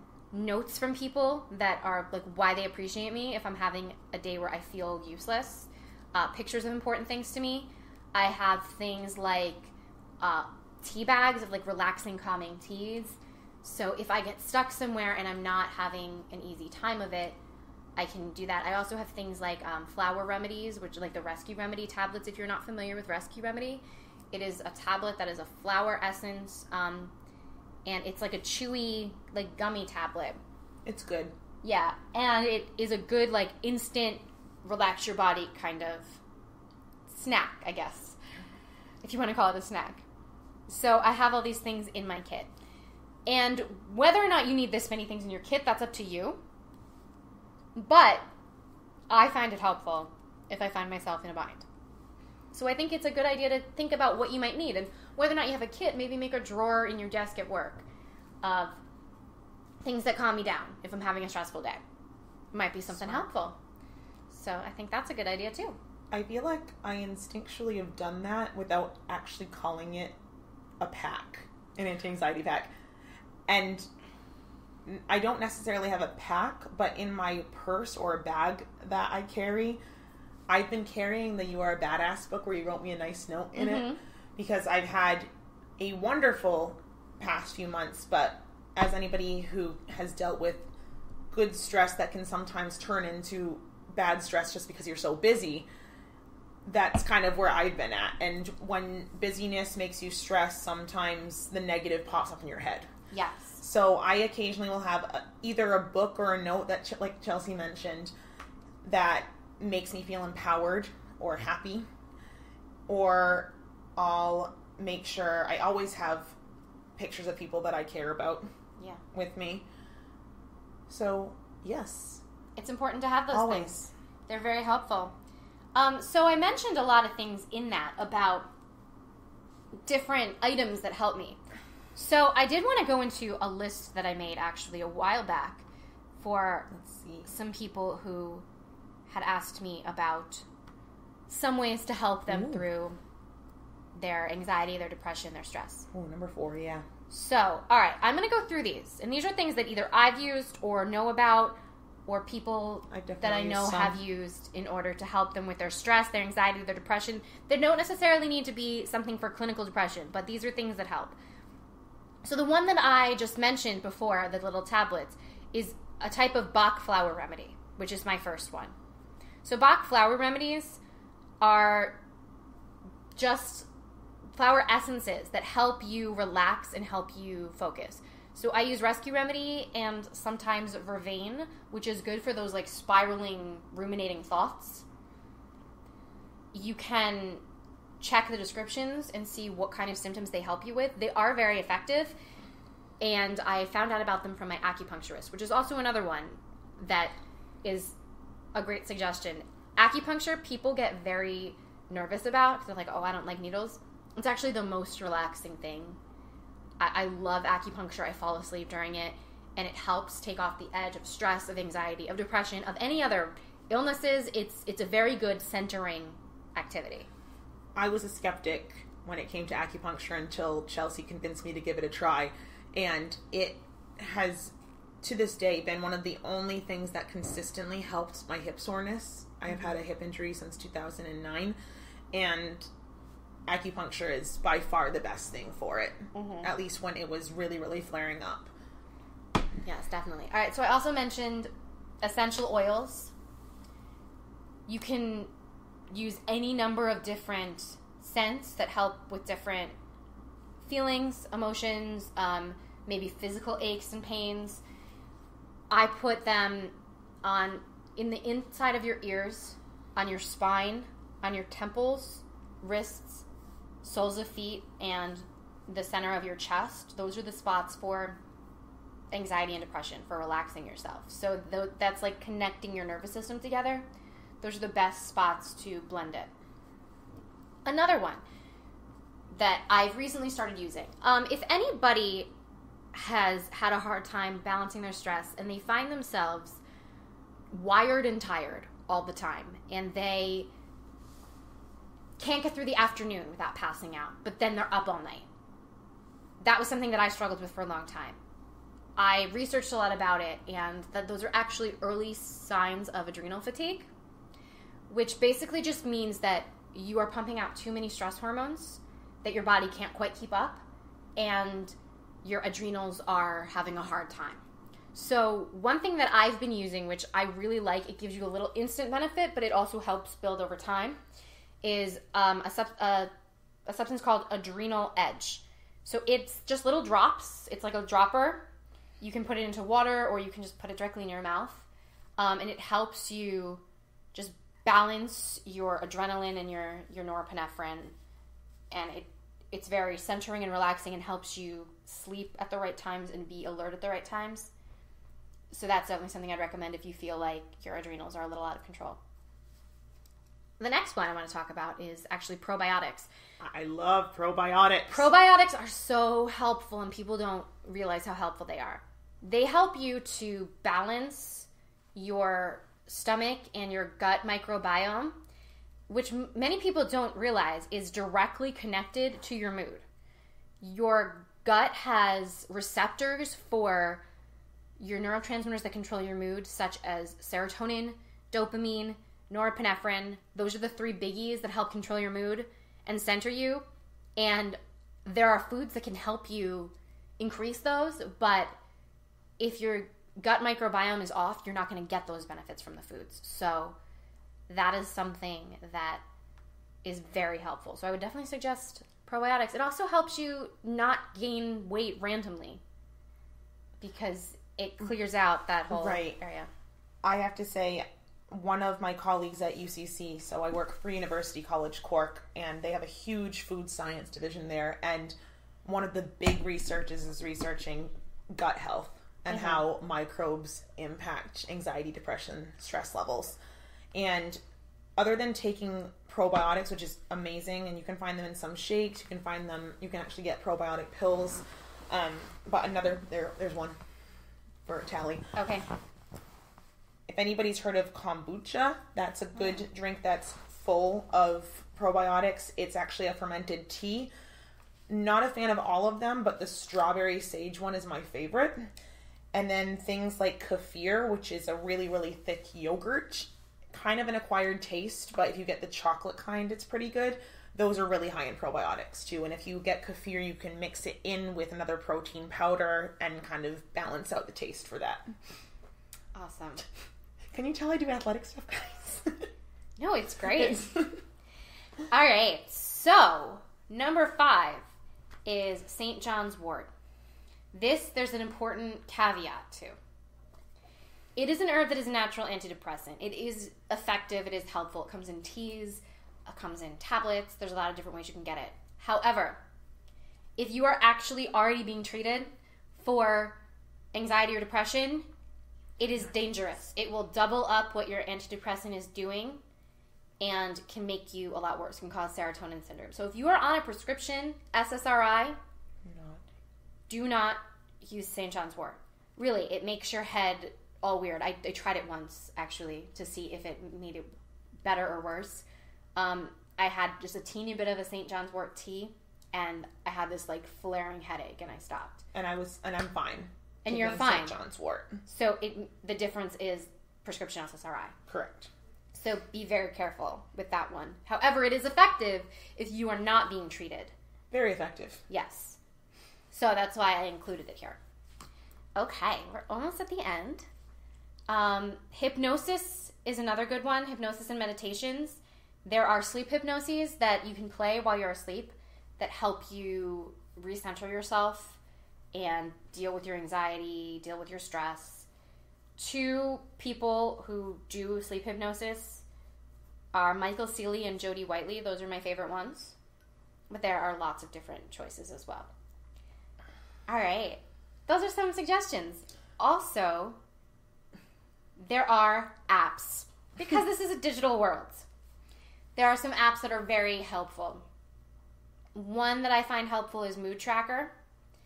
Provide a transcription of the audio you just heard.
notes from people that are like why they appreciate me if I'm having a day where I feel useless. Uh, pictures of important things to me. I have things like uh, tea bags of like relaxing, calming teas. So if I get stuck somewhere and I'm not having an easy time of it, I can do that. I also have things like um, flower remedies, which are like the Rescue Remedy tablets. If you're not familiar with Rescue Remedy, it is a tablet that is a flower essence, um, and it's like a chewy, like gummy tablet. It's good. Yeah, and it is a good like instant relax your body kind of snack, I guess, if you want to call it a snack. So I have all these things in my kit. And whether or not you need this many things in your kit, that's up to you. But I find it helpful if I find myself in a bind. So I think it's a good idea to think about what you might need and whether or not you have a kit, maybe make a drawer in your desk at work of things that calm me down if I'm having a stressful day. It Might be something Smart. helpful. So I think that's a good idea too. I feel like I instinctually have done that without actually calling it a pack, an anti-anxiety pack. And I don't necessarily have a pack, but in my purse or a bag that I carry, I've been carrying the You Are a Badass book where you wrote me a nice note in it Mhm. Because I've had a wonderful past few months, but as anybody who has dealt with good stress that can sometimes turn into bad stress just because you're so busy, that's kind of where I've been at. And when busyness makes you stress, sometimes the negative pops up in your head. Yes. So I occasionally will have a, either a book or a note that, Ch- like Chelsea mentioned, that makes me feel empowered or happy. Or I'll make sure I always have pictures of people that I care about Yeah. with me. So, yes, It's important to have those always. things. They're very helpful. Um, so I mentioned a lot of things in that about different items that help me. So I did want to go into a list that I made actually a while back for Let's see. some people who had asked me about some ways to help them Ooh. through their anxiety, their depression, their stress. Oh, number four, yeah. So, all right, I'm going to go through these. And these are things that either I've used or know about or people that I know some. have used in order to help them with their stress, their anxiety, their depression. They don't necessarily need to be something for clinical depression, but these are things that help. So the one that I just mentioned before, the little tablets, is a type of Bach flower remedy, which is my first one. So Bach flower remedies are just flower essences that help you relax and help you focus. So I use Rescue Remedy and sometimes Vervain, which is good for those like spiraling, ruminating thoughts. You can check the descriptions and see what kind of symptoms they help you with. They are very effective, and I found out about them from my acupuncturist, which is also another one that is a great suggestion. Acupuncture, people get very nervous about. They're like, oh, I don't like needles. It's actually the most relaxing thing. I, I love acupuncture. I fall asleep during it, and it helps take off the edge of stress, of anxiety, of depression, of any other illnesses. It's it's a very good centering activity. I was a skeptic when it came to acupuncture until Chelsea convinced me to give it a try, and it has to this day been one of the only things that consistently helped my hip soreness. I have had mm-hmm. a hip injury since 2009, and acupuncture is by far the best thing for it, Mhm. at least when it was really, really flaring up. Yes, definitely. All right, so I also mentioned essential oils. You can use any number of different scents that help with different feelings, emotions, um, maybe physical aches and pains. I put them on in the inside of your ears, on your spine, on your temples, wrists, soles of feet, and the center of your chest. Those are the spots for anxiety and depression for relaxing yourself. So th- that's like connecting your nervous system together. Those are the best spots to blend it. Another one that I've recently started using. Um, if anybody has had a hard time balancing their stress and they find themselves wired and tired all the time and they can't get through the afternoon without passing out, but then they're up all night. That was something that I struggled with for a long time. I researched a lot about it, and that those are actually early signs of adrenal fatigue, which basically just means that you are pumping out too many stress hormones that your body can't quite keep up, and your adrenals are having a hard time. So, one thing that I've been using, which I really like, it gives you a little instant benefit, but it also helps build over time, is um, a, sub- a, a substance called Adrenal Edge. So, it's just little drops, it's like a dropper. You can put it into water or you can just put it directly in your mouth. Um, and it helps you just balance your adrenaline and your your norepinephrine. And it it's very centering and relaxing and helps you sleep at the right times and be alert at the right times. So that's definitely something i'd recommend if you feel like your adrenals are a little out of control the next one i want to talk about is actually probiotics I love probiotics. Probiotics are so helpful, and people don't realize how helpful they are. They help you to balance your stomach and your gut microbiome, which m- many people don't realize is directly connected to your mood. Your gut has receptors for your neurotransmitters that control your mood, such as serotonin, dopamine, norepinephrine. Those are the three biggies that help control your mood and center you. And there are foods that can help you increase those, but if your gut microbiome is off, you're not going to get those benefits from the foods. So that is something that is very helpful. So I would definitely suggest probiotics. It also helps you not gain weight randomly because it clears out that whole Right. area. I have to say, one of my colleagues at UCC, so I work for University College Cork, and they have a huge food science division there. And one of the big researches is researching gut health and how microbes impact anxiety, depression, stress levels. And other than taking probiotics, which is amazing, and you can find them in some shakes, you can find them, you can actually get probiotic pills. Um, but another, there, there's one for Tally Okay. If anybody's heard of kombucha, that's a mm. good drink that's full of probiotics. It's actually a fermented tea. Not a fan of all of them, but the strawberry sage one is my favorite. And then things like kefir, which is a really, really thick yogurt, kind of an acquired taste, but if you get the chocolate kind, it's pretty good. Those are really high in probiotics too. And if you get kefir, you can mix it in with another protein powder and kind of balance out the taste for that. Awesome. Can you tell I do athletic stuff, guys? No, it's great. All right. So, number five is St. John's wort. This, there's an important caveat to. It is an herb that is a natural antidepressant. It is effective, it is helpful. It comes in teas, it comes in tablets. There's a lot of different ways you can get it. However, if you are actually already being treated for anxiety or depression, it is dangerous. It will double up what your antidepressant is doing and can make you a lot worse, can cause serotonin syndrome. So if you are on a prescription SSRI, Not. do not use St. John's wort. Really, it makes your head all weird. I, I tried it once actually to see if it made it better or worse. Um, I had just a teeny bit of a St. John's wort tea, and I had this like flaring headache, and I stopped. And I was, and I'm fine. And you're fine. St. John's wort. So it, the difference is prescription SSRI. Correct. So be very careful with that one. However, it is effective if you are not being treated. Very effective. Yes. So that's why I included it here. Okay, we're almost at the end. Um, hypnosis is another good one. Hypnosis and meditations. There are sleep hypnoses that you can play while you're asleep that help you recenter yourself and deal with your anxiety, deal with your stress. Two people who do sleep hypnosis are Michael Sealey and Jody Whiteley. Those are my favorite ones. But there are lots of different choices as well. All right. Those are some suggestions. Also, there are apps because this is a digital world. There are some apps that are very helpful. One that I find helpful is Mood Tracker,